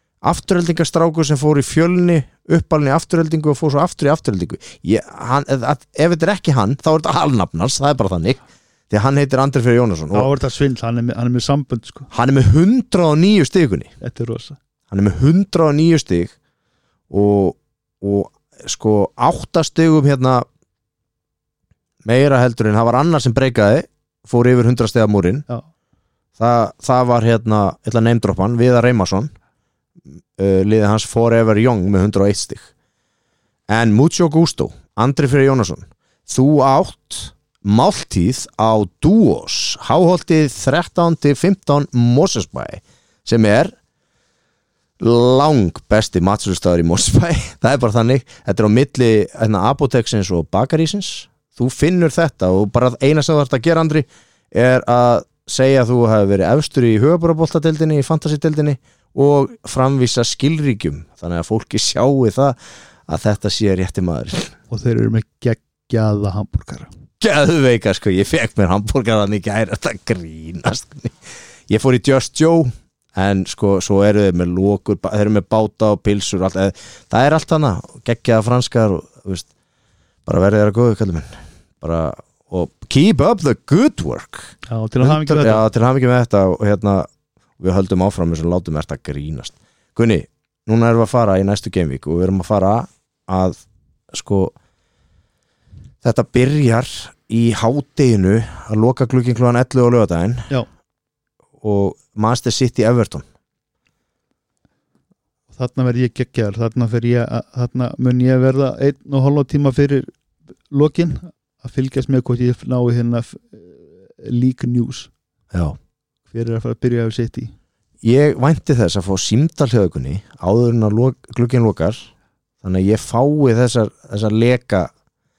afturheldingastráku sem fór í fjölni uppalni afturheldingu og fór svo aftur í afturheldingu ég, hann, ef, ef þetta er ekki hann þá er þetta alnafnars, það er bara þannig því að hann heitir Andri Freyr Jónasson þá og er það svindl, hann er, með- hann er með sambönd sko, hann er með 109 stigunni þetta er rosa hann er með 109 stig og, og sko 8 stigum hérna meira heldur en það var annar sem breykaði fór yfir 100 stiga múrin já, Þa, það var hérna, hérna neymdroppan Viðar Reymarsson uh, liðið hans Forever Young með 101 stig en Mucho Gusto Andri Freyr Jónasson þú átt máltíð á Duos háholtið 13-15 Mosesbæ sem er lang besti matsölustadur í Mosesbæ það er bara þannig, þetta er á milli hérna, apoteksins og bakarísins þú finnur þetta og bara eina sem þú ert að gera Andri er að segja að þú hefur verið efstur í höfabaraboltadeildinni, í fantasy-deildinni og framvísa skilríkjum þannig að fólki sjáu það að þetta sé rétti maður og þeir eru með geggjaða hambúrkara Gæðveika sko, ég fekk mér hambúrgaran í gæri þetta grínast sko. ég fór í Just Joe en sko, svo eru þeir með lókur þeir eru með báta og pilsur og allt, eða- það er allt hana, geggjaða franskar og, þú veist, bara verið þeirra góðu kallum minn bara, og keep up the good work já, til að hafa ekki þetta Já, til hafa með þetta og hérna, við höldum áfram þess að látum þetta grínast Gunni, núna erum við að fara í næstu gamevík og við erum að fara að sko þetta byrjar í hádeginu að loka glukkin klugan 11 og lögadaginn Já. og Master City Everton þarna verð ég geggjaður, þarna, fer ég, að- þarna mun ég verða einn og hálfa tíma fyrir lokin að fylgjast með hvort ég nái hérna f- leak news Já. hver er að fara að byrja að setja í Ég vænti þess að fá símdal hjá ykkunni áður en að lok, glukkin lokar þannig að ég fái þessar, þessar leka